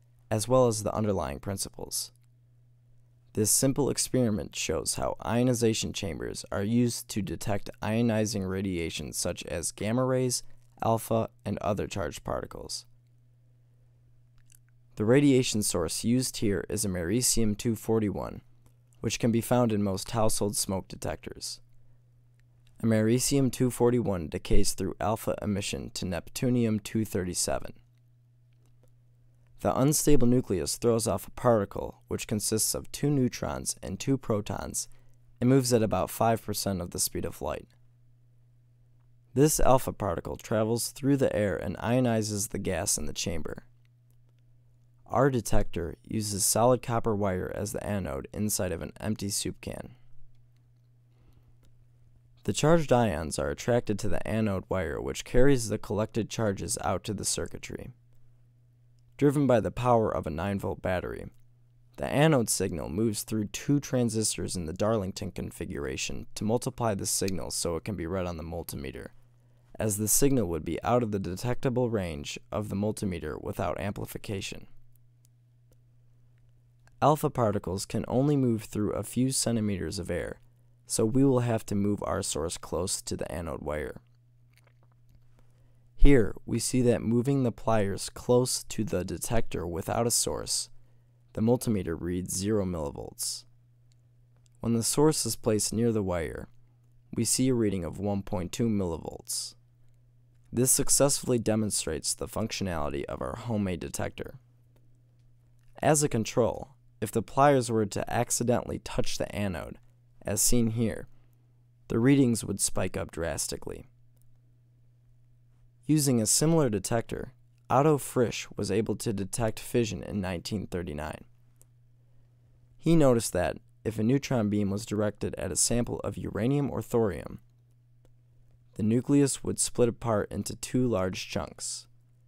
as well as the underlying principles. This simple experiment shows how ionization chambers are used to detect ionizing radiation such as gamma rays, alpha, and other charged particles. The radiation source used here is a americium-241, which can be found in most household smoke detectors. Americium-241 decays through alpha emission to neptunium-237. The unstable nucleus throws off a particle which consists of two neutrons and two protons and moves at about 5% of the speed of light. This alpha particle travels through the air and ionizes the gas in the chamber. Our detector uses solid copper wire as the anode inside of an empty soup can. The charged ions are attracted to the anode wire which carries the collected charges out to the circuitry. Driven by the power of a 9 volt battery, the anode signal moves through two transistors in the Darlington configuration to multiply the signal so it can be read on the multimeter, as the signal would be out of the detectable range of the multimeter without amplification. Alpha particles can only move through a few centimeters of air, so we will have to move our source close to the anode wire. Here, we see that moving the pliers close to the detector without a source, the multimeter reads 0 millivolts. When the source is placed near the wire, we see a reading of 1.2 millivolts. This successfully demonstrates the functionality of our homemade detector. As a control, if the pliers were to accidentally touch the anode, as seen here, the readings would spike up drastically. Using a similar detector, Otto Frisch was able to detect fission in 1939. He noticed that if a neutron beam was directed at a sample of uranium or thorium, the nucleus would split apart into two large chunks.